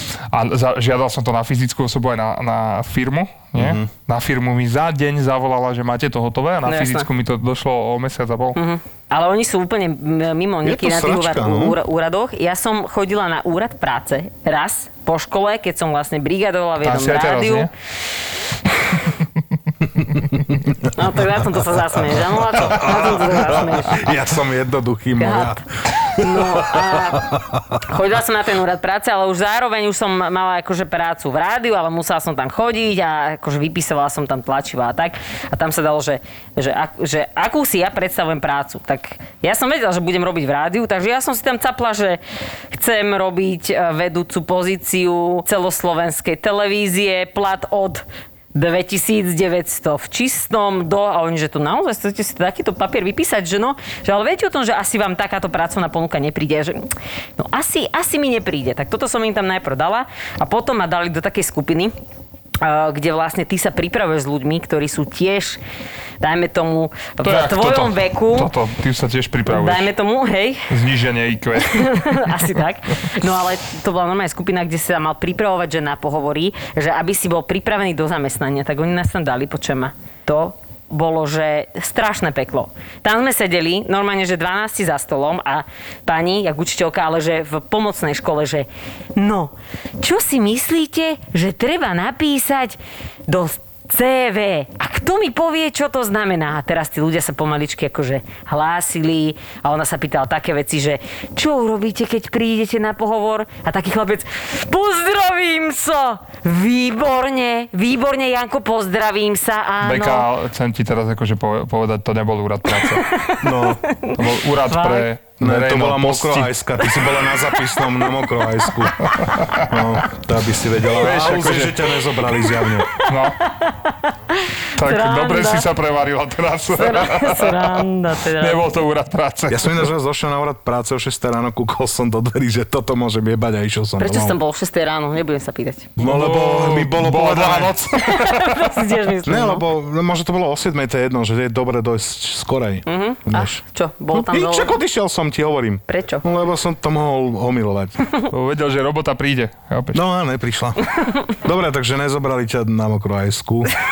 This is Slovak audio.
a za, žiadal som to na fyzickú osobu aj na, na firmu, nie? Mm-hmm. Na firmu mi za deň zavolala, že máte to hotové a na no, No jasné. Mhm. fyzickú mi to došlo o mesiac a pol. Mm-hmm. Ale oni sú úplne m- mimo Je niky to na tých úra- sračka, no. úra- úradoch. Ja som chodila na úrad práce raz po škole, keď som vlastne brigadovala v Tam jednom si aj teraz, rádiu. nie? no tak na tomto sa zasmieš. Áno, na, to, na tomto sa zasmieš. Ja som jednoduchý moja. Kat. No a chodila som na ten úrad práce, ale už zároveň už som mala akože prácu v rádiu, ale musela som tam chodiť a akože vypisovala som tam tlačiva a tak. A tam sa dalo, že, že, ak, že akú si ja predstavujem prácu. Tak ja som vedela, že budem robiť v rádiu, takže ja som si tam capla, že chcem robiť e, vedúcu pozíciu celoslovenskej televízie, plat od 2900 v čistom do a oni, že to naozaj chcete si takýto papier vypísať, že no, že ale viete o tom, že asi vám takáto pracovná ponuka nepríde, A že no asi, asi mi nepríde. Tak toto som im tam najprv dala a potom ma dali do takej skupiny, eh, kde vlastne ty sa pripravuješ s ľuďmi, ktorí sú tiež, dajme tomu, To v je jak tvojom toto, veku, Toto, ty sa tiež pripravuješ. dajme tomu, hej, Zníženie IQ. asi tak. No ale to bola normálna skupina, kde sa mal pripravovať, že na pohovorí, že aby si bol pripravený do zamestnania, tak oni nás tam dali, počujem ma. To bolo, že strašné peklo. Tam sme sedeli, normálne, že 12 za stolom a pani, jak učiteľka, ale že v pomocnej škole, že no, čo si myslíte, že treba napísať do CV. A kto mi povie, čo to znamená? A teraz tí ľudia sa pomaličky akože hlásili a ona sa pýtala také veci, že čo urobíte, keď prídete na pohovor? A taký chlapec, pozdravím sa! Výborne, výborne, Janko, pozdravím sa, áno. Beka, chcem ti teraz akože pove- povedať, to nebol úrad práce. No, To bol úrad Fakt? pre ne, to verejnú bola posti. mokrohajska, ty si bola na zapisnom na mokrohajsku. No, to aby si vedela. Vieš, Vieš, akože... akože- že ťa nezobrali zjavne. No. Tak Sranda. dobre si sa prevarila teraz. Sra- Sranda, teda. Nebol to úrad práce. Ja som ináč raz došiel na úrad práce o 6 ráno, no, kúkol som do dverí, že toto môžem jebať a išiel som Prečo domov. som bol o 6 ráno? Nebudem sa pýtať. No lebo mi bolo bola dlhá povedané... noc. To si tiež myslím. Ne, no. lebo no, možno to bolo o 7, to je jedno, že je dobre dojsť skorej. Mm-hmm. A čo, bol Mhm. tam no, dole? Čak odišiel som, ti hovorím. Prečo? No, lebo som to mohol omilovať. Vedel, že robota príde. Chápeš? No a neprišla. Dobre, takže nezobrali ťa na mokrú ajsku.